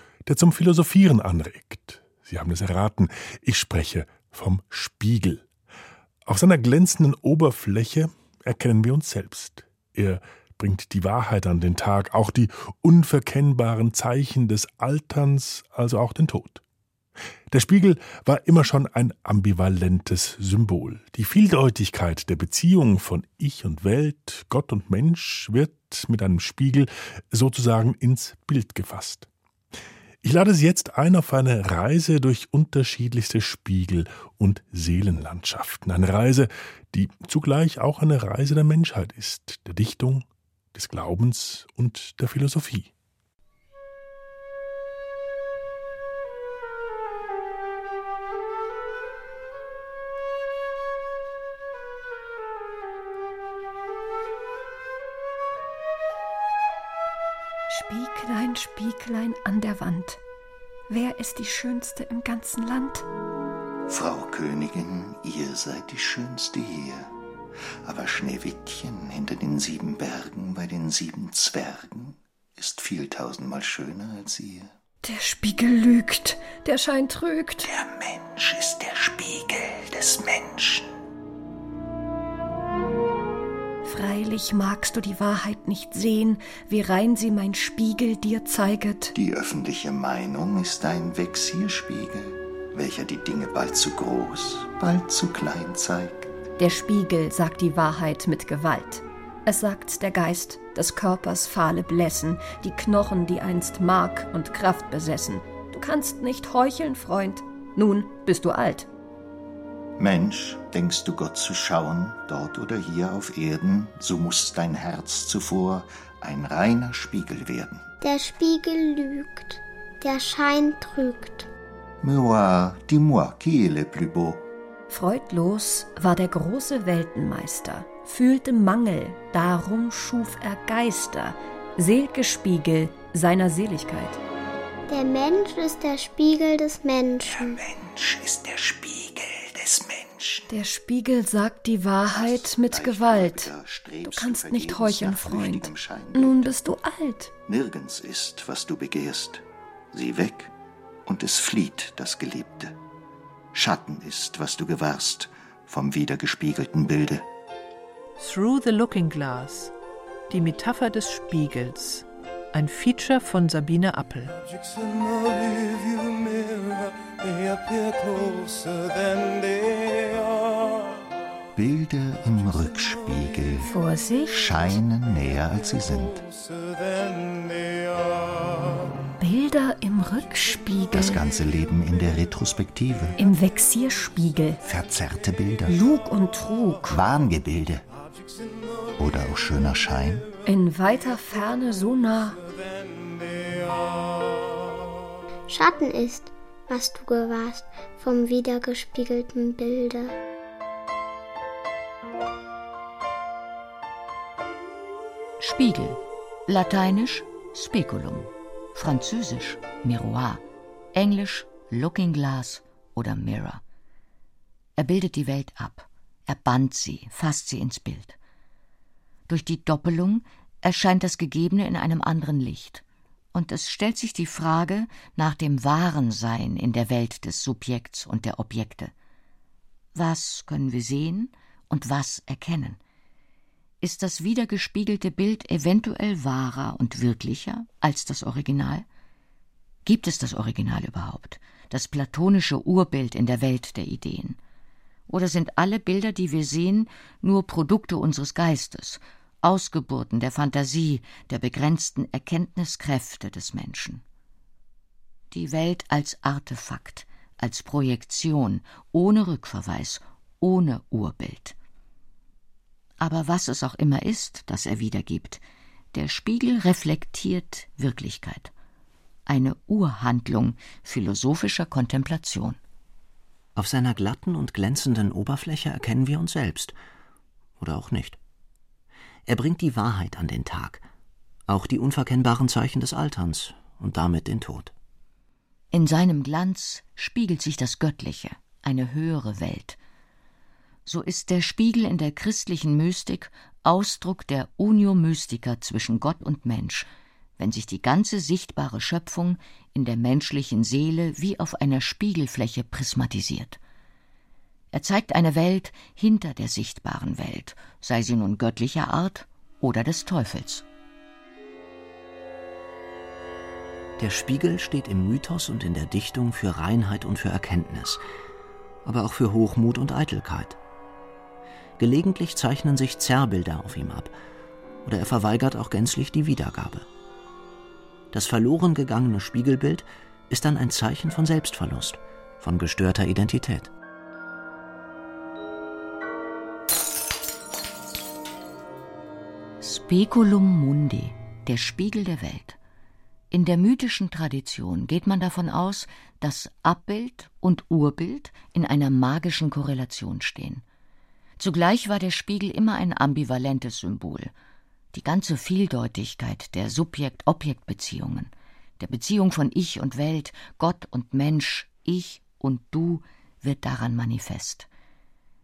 der zum Philosophieren anregt. Sie haben es erraten, ich spreche vom Spiegel. Auf seiner glänzenden Oberfläche erkennen wir uns selbst. Er bringt die Wahrheit an den Tag, auch die unverkennbaren Zeichen des Alterns, also auch den Tod. Der Spiegel war immer schon ein ambivalentes Symbol. Die Vieldeutigkeit der Beziehung von Ich und Welt, Gott und Mensch wird mit einem Spiegel sozusagen ins Bild gefasst. Ich lade Sie jetzt ein auf eine Reise durch unterschiedlichste Spiegel und Seelenlandschaften. Eine Reise, die zugleich auch eine Reise der Menschheit ist, der Dichtung, des Glaubens und der Philosophie. Spieglein, Spieglein an der Wand, wer ist die Schönste im ganzen Land? Frau Königin, ihr seid die Schönste hier. Aber Schneewittchen hinter den sieben Bergen bei den sieben Zwergen ist viel tausendmal schöner als ihr. Der Spiegel lügt, der Schein trügt. Der Mensch ist der Spiegel des Menschen. Freilich magst du die Wahrheit nicht sehen, wie rein sie mein Spiegel dir zeiget. Die öffentliche Meinung ist ein Vexierspiegel, welcher die Dinge bald zu groß, bald zu klein zeigt. Der Spiegel sagt die Wahrheit mit Gewalt. Es sagt der Geist des Körpers fahle Blässen, die Knochen, die einst Mark und Kraft besessen. Du kannst nicht heucheln, Freund. Nun bist du alt. Mensch, denkst du Gott zu schauen, dort oder hier auf Erden, so muss dein Herz zuvor ein reiner Spiegel werden. Der Spiegel lügt, der Schein trügt. Miroir, dis-moi, qui est le plus beau? Freudlos war der große Weltenmeister, fühlte Mangel, darum schuf er Geister, selge Spiegel seiner Seligkeit. Der Mensch ist der Spiegel des Menschen. Der Mensch ist der Spiegel des Menschen. Der Spiegel sagt die Wahrheit mit Gewalt. Du kannst nicht heucheln, Freund. Nun bist du alt. Nirgends ist, was du begehrst. Sieh weg, und es flieht das Geliebte. Schatten ist, was du gewahrst vom wiedergespiegelten Bilde. Through the Looking Glass. Die Metapher des Spiegels. Ein Feature von Sabine Appel. Bilder im Rückspiegel Vorsicht. scheinen näher als sie sind. Bilder im Rückspiegel. Das ganze Leben in der Retrospektive. Im Vexierspiegel. Verzerrte Bilder. Lug und Trug. Wahngebilde. Oder auch schöner Schein. In weiter Ferne so nah. Schatten ist, was du gewahrst vom wiedergespiegelten Bilde. Spiegel. Lateinisch Speculum. Französisch Miroir. Englisch Looking Glass oder Mirror. Er bildet die Welt ab. Er band sie, fasst sie ins Bild. Durch die Doppelung erscheint das Gegebene in einem anderen Licht. Und es stellt sich die Frage nach dem wahren Sein in der Welt des Subjekts und der Objekte. Was können wir sehen und was erkennen? Ist das wiedergespiegelte Bild eventuell wahrer und wirklicher als das Original? Gibt es das Original überhaupt, das platonische Urbild in der Welt der Ideen? Oder sind alle Bilder, die wir sehen, nur Produkte unseres Geistes, Ausgeburten der Fantasie, der begrenzten Erkenntniskräfte des Menschen? Die Welt als Artefakt, als Projektion, ohne Rückverweis, ohne Urbild. Aber was es auch immer ist, das er wiedergibt, der Spiegel reflektiert Wirklichkeit. Eine Urhandlung philosophischer Kontemplation. Auf seiner glatten und glänzenden Oberfläche erkennen wir uns selbst. Oder auch nicht. Er bringt die Wahrheit an den Tag, auch die unverkennbaren Zeichen des Alterns und damit den Tod. In seinem Glanz spiegelt sich das Göttliche, eine höhere Welt. So ist der Spiegel in der christlichen Mystik Ausdruck der Unio Mystica zwischen Gott und Mensch, wenn sich die ganze sichtbare Schöpfung in der menschlichen Seele wie auf einer Spiegelfläche prismatisiert. Er zeigt eine Welt hinter der sichtbaren Welt, sei sie nun göttlicher Art oder des Teufels. Der Spiegel steht im Mythos und in der Dichtung für Reinheit und für Erkenntnis, aber auch für Hochmut und Eitelkeit. Gelegentlich zeichnen sich Zerrbilder auf ihm ab, oder er verweigert auch gänzlich die Wiedergabe. Das verloren gegangene Spiegelbild ist dann ein Zeichen von Selbstverlust, von gestörter Identität. Speculum Mundi, der Spiegel der Welt. In der mythischen Tradition geht man davon aus, dass Abbild und Urbild in einer magischen Korrelation stehen. Zugleich war der Spiegel immer ein ambivalentes Symbol, die ganze Vieldeutigkeit der Subjekt-Objekt-Beziehungen, der Beziehung von Ich und Welt, Gott und Mensch, Ich und Du wird daran manifest.